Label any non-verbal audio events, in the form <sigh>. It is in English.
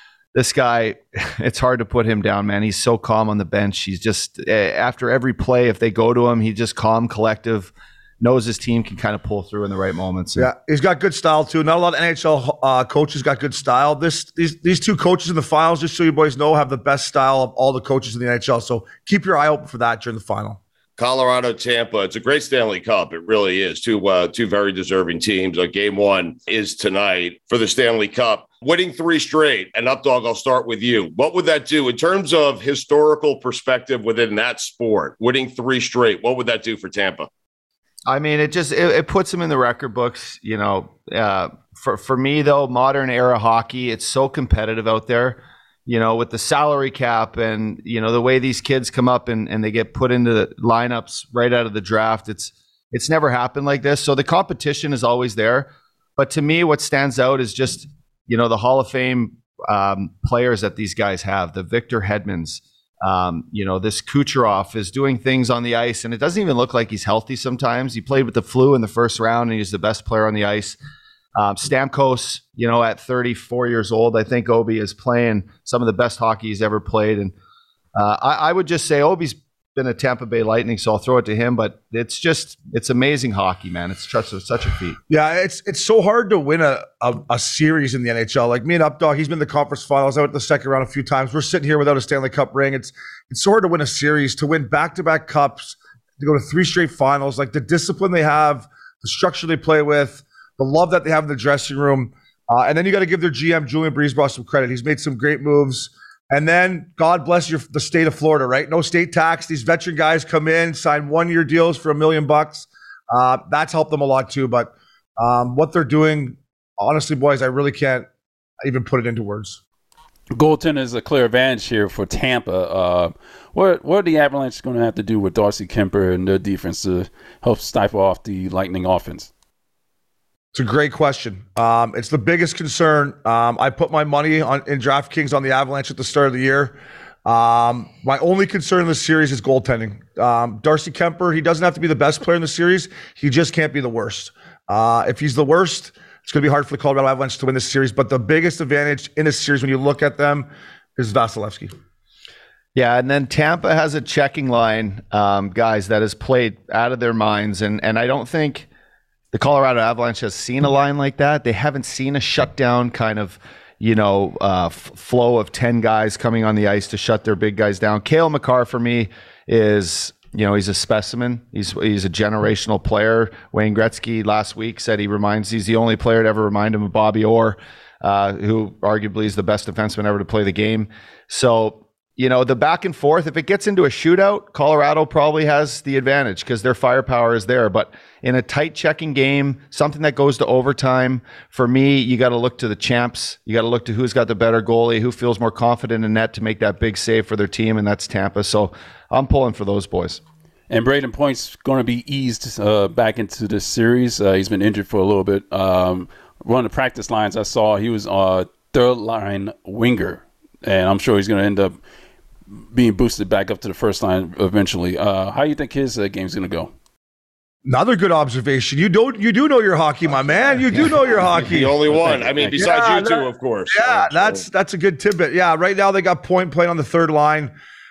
this guy, <laughs> it's hard to put him down, man. He's so calm on the bench. He's just, eh, after every play, if they go to him, he just calm, collective, knows his team can kind of pull through in the right moments. And Yeah, he's got good style too. Not a lot of NHL uh, coaches got good style. This these these two coaches in the finals, just so you boys know, have the best style of all the coaches in the NHL. So keep your eye open for that during the final. Colorado, Tampa. It's a great Stanley Cup. It really is. Two uh, two very deserving teams. Uh, game one is tonight for the Stanley Cup. Winning three straight. And Updog, I'll start with you. What would that do in terms of historical perspective within that sport? Winning three straight. What would that do for Tampa? I mean, it just it, it puts him in the record books. You know, uh, for for me though, modern era hockey, it's so competitive out there. You know, with the salary cap and you know the way these kids come up and, and they get put into the lineups right out of the draft. It's it's never happened like this. So the competition is always there. But to me, what stands out is just you know the Hall of Fame um, players that these guys have. The Victor Hedmans. Um, you know, this Kucherov is doing things on the ice, and it doesn't even look like he's healthy sometimes. He played with the flu in the first round, and he's the best player on the ice. Um, Stamkos, you know, at 34 years old, I think Obi is playing some of the best hockey he's ever played. And uh, I, I would just say Obi's been a Tampa Bay Lightning, so I'll throw it to him. But it's just, it's amazing hockey, man. It's such a, such a feat. Yeah, it's it's so hard to win a, a, a series in the NHL. Like me and Updog, he's been in the conference finals. I went to the second round a few times. We're sitting here without a Stanley Cup ring. It's it's so hard to win a series, to win back to back cups, to go to three straight finals. Like the discipline they have, the structure they play with, the love that they have in the dressing room, uh, and then you got to give their GM Julien BriseBois some credit. He's made some great moves. And then God bless your the state of Florida, right? No state tax. These veteran guys come in, sign one year deals for a million bucks. Uh, that's helped them a lot too. But um, what they're doing, honestly, boys, I really can't even put it into words. goaltender is a clear advantage here for Tampa. Uh, what what are the Avalanche going to have to do with Darcy Kuemper and their defense to help stifle off the Lightning offense? It's a great question. Um, it's the biggest concern. Um, I put my money on in DraftKings on the Avalanche at the start of the year. Um, my only concern in the series is goaltending. Um, Darcy Kuemper, he doesn't have to be the best player in the series. He just can't be the worst. Uh, if he's the worst, it's going to be hard for the Colorado Avalanche to win this series. But the biggest advantage in this series, when you look at them, is Vasilevskiy. Yeah, and then Tampa has a checking line, um, guys, that has played out of their minds, and and I don't think the Colorado Avalanche has seen a line like that. They haven't seen a shutdown kind of, you know, uh, f- flow of ten guys coming on the ice to shut their big guys down. Cale Makar for me is. You know, he's a specimen. He's he's a generational player. Wayne Gretzky last week said he reminds he's the only player to ever remind him of Bobby Orr, uh, who arguably is the best defenseman ever to play the game. So you know, the back and forth, if it gets into a shootout, Colorado probably has the advantage because their firepower is there. But in a tight checking game, something that goes to overtime, for me, you got to look to the champs. You got to look to who's got the better goalie, who feels more confident in net to make that big save for their team, and that's Tampa. So I'm pulling for those boys. And Brayden Point's going to be eased uh, back into this series. Uh, he's been injured for a little bit. Um, one of the practice lines I saw, he was a third line winger, and I'm sure he's going to end up being boosted back up to the first line eventually. Uh, how do you think his uh, game's going to go? Another good observation. You don't. You do know your hockey, my man. You do know your hockey. <laughs> the only one. I mean, besides Yeah, you two, of course. Yeah, that's that's a good tidbit. Yeah, right now they got point playing on the third line.